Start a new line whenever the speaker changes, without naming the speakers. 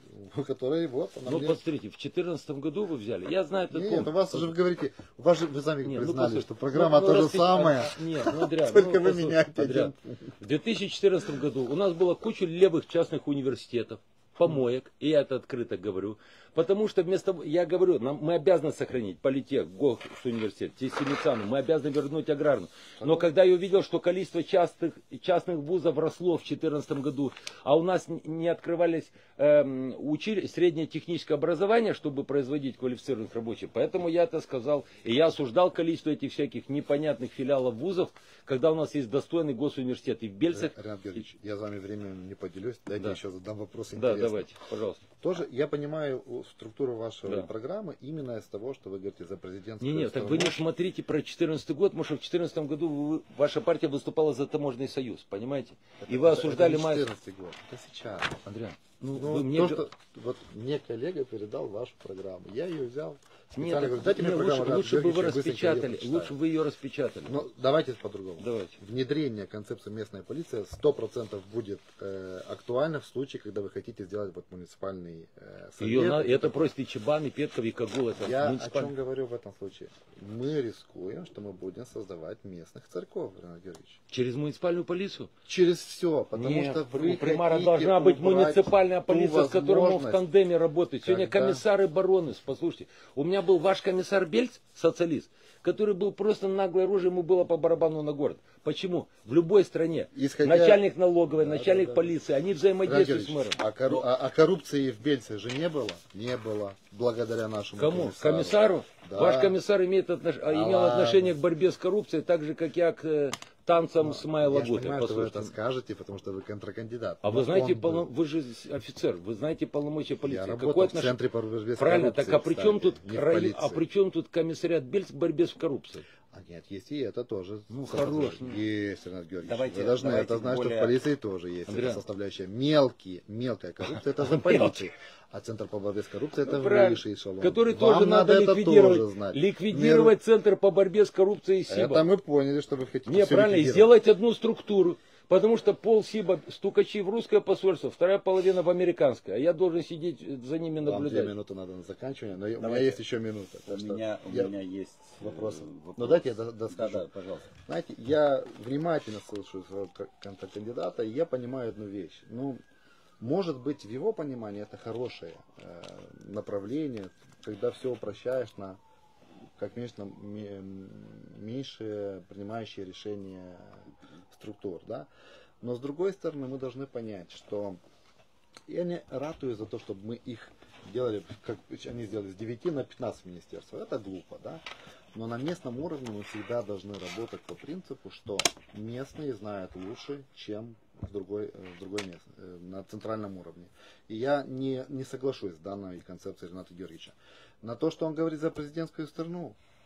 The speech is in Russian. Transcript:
Который вот,
Ну,
мне-
посмотрите, в 2014 году вы взяли. Я знаю этот
Нет, у вас уже вы говорите, у вас же вы сами
Не, ну,
признали,
послушайте,
что программа
ну,
то
ну,
же самое.
а, Нет, ну, Адриан,
Только
ну,
вы
Адриан,
один
В 2014 году у нас было куча левых частных университетов, помоек, и я это открыто говорю. Потому что вместо, я говорю, нам, мы обязаны сохранить политех, госуниверситет, Тестиницану, мы обязаны вернуть аграрную. Но когда я увидел, что количество частных, частных вузов росло в 2014 году, а у нас не открывались эм, учили, среднее техническое образование, чтобы производить квалифицированных рабочих, поэтому я это сказал. И я осуждал количество этих всяких непонятных филиалов вузов, когда у нас есть достойный госуниверситет и в Бельцах.
Ренат Георгиевич, я с вами временем не поделюсь, дайте
Да.
еще задам вопрос
Да,
интересный.
Давайте, пожалуйста.
Тоже я понимаю структуру вашей
Да.
программы именно из того, что вы говорите за президентскую
Не, не, так вы не смотрите про 2014 год, потому что в 2014 году вы- ваша партия выступала за таможенный союз, понимаете?
Это-
И вы
это-
осуждали
это не
мать.
14 год, это сейчас.
Андриан, ну,
Ну,
вы мне...
то, что вот мне коллега передал вашу программу, я ее взял.
Нет,
говорю, дайте мне
лучше, лучше бы вы распечатали, лучше вы ее распечатали.
Ну, давайте по-другому.
Давайте.
Внедрение концепции местная полиция 100% будет э, актуально в случае, когда вы хотите сделать вот муниципальный э, совет.
Ее на- это просит и Чебан, и Петков, и Кагул. Это
Я о
муниципальный-
чем говорю в этом случае? Мы рискуем, что мы будем создавать местных церков, Ренат Георгиевич.
Через муниципальную полицию?
Через все, потому
Нет,
что вы
примара
хотите
должна быть
убрать
муниципальная полиция, с которой мы в тандеме работать. Сегодня
Когда-
комиссары бароны, послушайте. У меня был ваш комиссар Бельц, социалист, который был просто наглой рожей, ему было по барабану на город. Почему? В любой стране
Исходя-
начальник налоговой,
Да,
начальник
да, да.
полиции, они взаимодействуют с мэром.
а, кору- а- а коррупции в Бельце же не было? Не было, благодаря нашему
Кому?
комиссару.
Комиссару?
Да.
Ваш комиссар имеет отнош- а, имел
ладно.
отношение к борьбе с коррупцией, так же, как я к танцам с Майей
Я же
Лагутой.
понимаю, что вы это скажете, потому что вы контркандидат.
А вы знаете, полно- вы же офицер, вы знаете полномочия полиции.
Я
Какое
работал в
отношение-
центре по борьбе с
Правильно,
коррупцией,
так а при чем тут
в полиции.
а при чем тут комиссариат Бельск в борьбе с коррупцией?
А нет, есть и это тоже.
Ну, хорош, ну.
Есть, Ренат Георгиевич.
Давайте-
Вы должны
давайте
это знать, что
более-
в полиции тоже есть
Андреа.
эта составляющая. Мелкие, мелкая коррупция, это за полицией. А Центр по борьбе с коррупцией, это
Ну, правильно.
высший эшелон.
Который
Вам
тоже надо, ликвидировать.
тоже знать.
Ликвидировать Центр по борьбе с коррупцией СИБа.
Это мы поняли, что вы хотите
Не,
всё
правильно,
ликвидировать.
сделать одну структуру. Потому что пол СИБа стукачи в русское посольство, вторая половина в американское. А я должен сидеть за ними
Вам две
наблюдать.
минуты надо на заканчивание, но у меня
Давайте.
есть еще минута.
У меня, у
я-
меня есть э,
вопросы.
вопрос.
Ну дайте я до-
Да,
доскажу.
да, пожалуйста.
Знаете, я внимательно слушаю своего к- контркандидата, и я понимаю одну вещь. Ну, может быть, в его понимании это хорошее э, направление, когда все упрощаешь на как меньше, меньше принимающие решения структур, да. Но с другой стороны, мы должны понять, что я не ратую за то, чтобы мы их делали, как они сделали, с 9 на 15 министерств. Это глупо, да? Но на местном уровне мы всегда должны работать по принципу, что местные знают лучше, чем в другой, э, в другой мест, э, на центральном уровне. И я не, не соглашусь с данной концепцией Рената Георгиевича. На то, что он говорит за президентскую страну,